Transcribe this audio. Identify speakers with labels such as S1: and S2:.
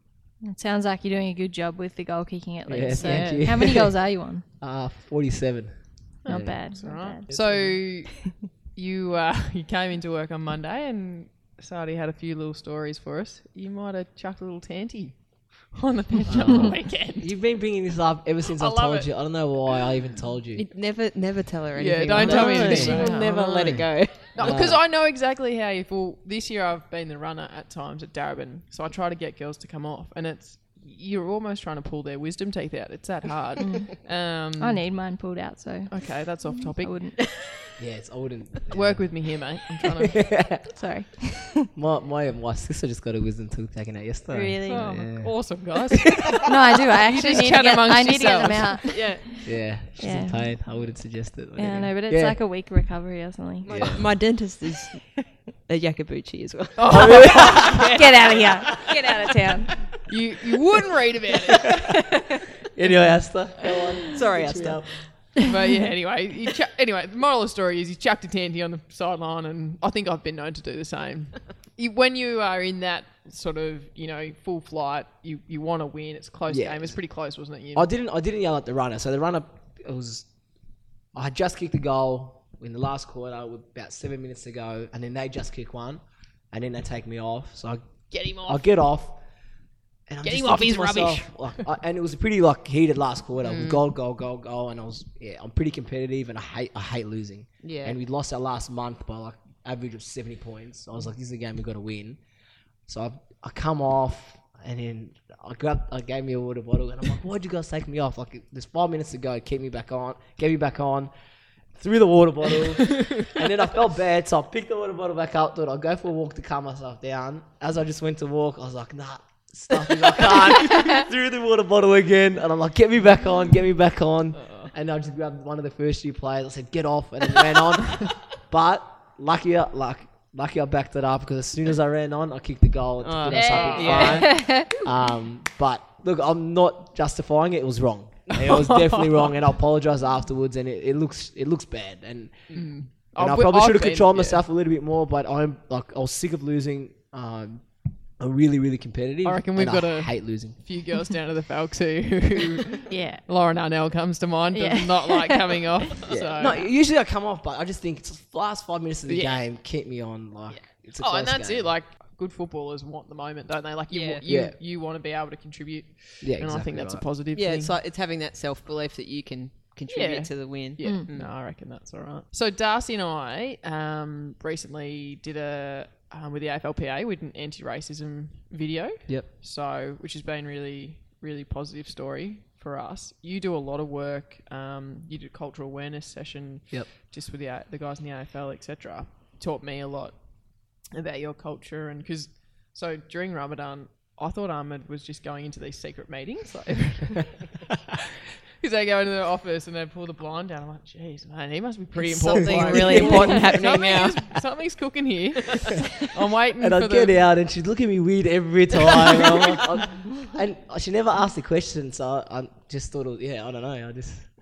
S1: It sounds like you're doing a good job with the goal kicking at least.
S2: Yeah,
S1: so
S2: thank you.
S1: how many goals are you on?
S2: Uh, 47.
S1: Not
S2: Yeah.
S1: bad. Not
S3: Right.
S1: bad.
S3: So you uh, you came into work on Monday, and Sadi had a few little stories for us. You might have chucked a little tanty on the pitch on the weekend.
S2: You've been bringing this up ever since
S3: I
S2: I,
S3: love
S2: told
S3: it.
S2: you. I don't know why I even told you.
S4: You'd never never tell her
S3: Yeah,
S4: anything.
S3: don't
S4: like
S3: tell me
S4: that.
S3: anything.
S4: She
S3: like
S4: will
S3: that.
S4: never let it go.
S3: No, because I know exactly how you feel. This year I've been the runner at times at Darabin, so I try to get girls to come off, and it's you're almost trying to pull their wisdom teeth out. It's that hard. um,
S1: Mm. I need mine pulled out, so
S3: okay, that's off
S1: I
S3: topic.
S1: wouldn't.
S2: yeah, it's, I wouldn't.
S3: Work with me here, mate. I'm trying to.
S1: Sorry.
S2: My, my, my sister just got a wisdom tooth taken out yesterday.
S1: Really?
S3: Oh,
S2: Yeah.
S3: Awesome, guys.
S1: No, I do. I actually
S3: just
S1: need
S3: chat
S1: to get,
S3: amongst
S1: I need to get them out.
S3: yourselves. yeah.
S2: Yeah, she's in
S1: Yeah.
S2: pain. I wouldn't suggest it.
S1: Yeah, I know, but it's
S2: Yeah.
S1: like a week recovery or something.
S2: Yeah.
S4: My dentist is a Yakabuchi as well.
S1: Get out of here. Get out of town.
S3: You you wouldn't read about it.
S2: Anyway, Asta.
S4: Sorry, Asta.
S3: But yeah, anyway, you chu- anyway, the moral of the story is you chucked a tanty on the sideline, and I think I've been known to do the same. You, when you are in that sort of you know full flight, you, you want to win. It's a close
S2: Yeah.
S3: game. It's pretty close, wasn't it? You
S2: I didn't. I didn't yell at the runner. So the runner it was. I had just kicked a goal in the last quarter with about seven minutes to go, and then they just kick one, and then they take me off. So I
S3: get him
S2: I
S3: off.
S2: get off. And I'm
S3: Get
S2: just
S3: him off,
S2: thinking to
S3: he's
S2: myself, Like, I, and it was pretty like heated last quarter.
S3: Mm.
S2: with Goal, goal, goal, goal, and I was yeah, I'm pretty competitive, and I hate I hate losing.
S5: Yeah.
S2: And we lost our last month by like average of 70 points. I was like, this is a game we got to win. So I, I come off, and then I grab I gave me a water bottle, and I'm like, why'd you guys take me off? Like there's five minutes to go, keep me back on, get me back on. Threw the water bottle, and then I felt bad, so I picked the water bottle back up. Thought I'd go for a walk to calm myself down. As I just went to walk, I was like, "Nah, stuff is I can't." Threw the water bottle again, and I'm like, "Get me back on, get me back on." And I just grabbed one of the first few players. I said, "Get off," and then ran on. but lucky, luck, lucky, I backed it up because as soon as I ran on, I kicked the goal to
S3: Oh, uh,
S2: put us up in five. Um, but look, I'm not justifying it. It was wrong. It was definitely wrong, and I apologise afterwards. And it, it looks it looks bad. And and I,
S3: Mm. I've-
S2: probably
S3: I've
S2: should have
S3: been-
S2: controlled
S3: yeah.
S2: myself a little bit more, but I'm like I was sick of losing. Um, I'm really, really competitive.
S3: I reckon we've
S2: and
S3: got
S2: I
S3: a-
S2: hate losing.
S3: A few girls down to the Falcons who
S1: Yeah.
S3: Lauren Arnell comes to mind, does
S1: Yeah.
S3: not like coming off. So.
S2: No, usually I come off, but I just think it's the last five minutes of the
S3: Yeah.
S2: game keep me on. Like it's a
S3: oh, and
S2: close
S3: that's
S2: game.
S3: it. Like good footballers want the moment, don't they? Like you,
S5: Yeah.
S3: want you,
S2: Yeah.
S3: you want to be able to contribute.
S2: yeah,
S3: and I think that's a
S2: right.
S3: positive.
S4: Yeah,
S3: thing.
S4: it's like it's having that self belief that you can contribute
S3: Yeah.
S4: to the win.
S3: Yeah, no, I reckon that's all right. So Darcy and I um, recently did a um, with the AFLPA with an anti-racism video.
S2: Yep.
S3: So which has been really really positive story for us. You do a lot of work. Um, you did a cultural awareness session.
S2: Yep.
S3: Just with the A- the guys in the AFL, etc. Taught me a lot about your culture and because so during Ramadan, I thought Ahmed was just going into these secret meetings, like because they go into their office and they pull the blind down. I'm like, jeez, man, he must be pretty important.
S4: Something
S3: bloke."
S4: really important happening
S3: Something
S4: now.
S3: is- something's cooking here. I'm waiting
S2: And
S3: for
S2: I'd get
S3: the.
S2: out, and she'd look at me weird every time. I'm like, I'm- and she never asked the question, so I, I just thought, it was, yeah, I don't know. I just